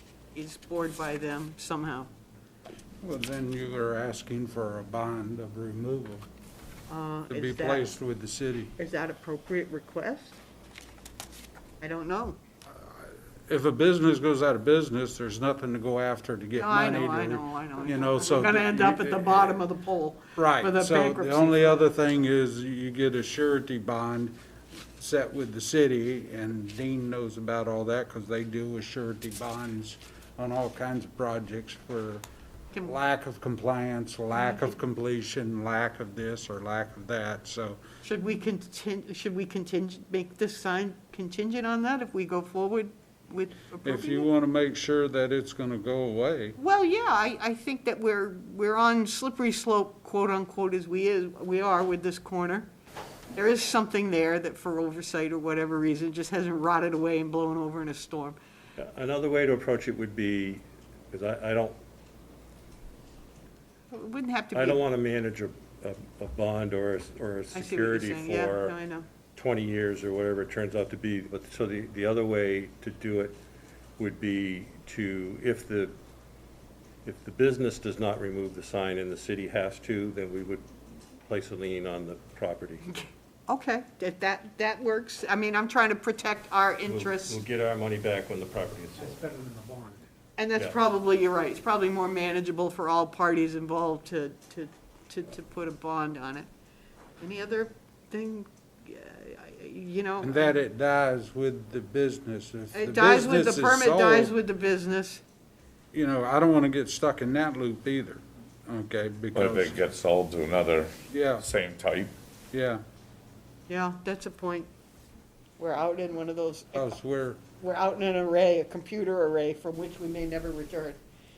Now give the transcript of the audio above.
is borne by them somehow. Well, then you are asking for a bond of removal Uh, to is be that- placed with the city. Is that appropriate request? I don't know. If a business goes out of business, there's nothing to go after to get No, Oh, I money. know, I to- know, I know. You know, so. We're gonna that end you- up at the bottom of the pole. for Right, so the bankruptcy. only other thing is you get a surety bond set with the city, and Dean knows about all that, because they do a surety bonds on all kinds of projects for Can- lack of compliance, lack of completion, lack of this or lack of that, so. Should we contingent, should we contingent, make this sign contingent on that if we go forward with approving If you it? want to make sure that it's going to go away, Well, yeah, I, I think that we're, we're on slippery slope, quote unquote, as we is, we are with this corner. There is something there that for oversight or whatever reason, just hasn't rotted away and blown over in a storm. Another way to approach it would be, because I, I don't, It wouldn't have to be. I don't want to manage a, a- a bond or, a s- or a I see what you're security saying. Yeah, no, I for know. 20 years or whatever it turns out to be. But, so the, the other way to do it would be to, if the, if the business does not remove the sign and the city has to, then we would place a lien on the property. Okay, that, that, that works. I mean, I'm trying to protect our We'll- interests. We'll get our money back when the property is sold. And that's Yeah. probably, you're right, it's probably more manageable for all parties involved to, to, to, to put a bond on it. Any other thing, uh, I- I- you know? and that it dies with the business. If the It dies with, business the is permit dies sold, with the business. You know, I don't want to get stuck in that loop either, But okay, if because, it gets sold to another yeah, same type, yeah, Yeah, that's a point. We're out in one of those, because we're, we're out in an array, a computer array from which we may never return.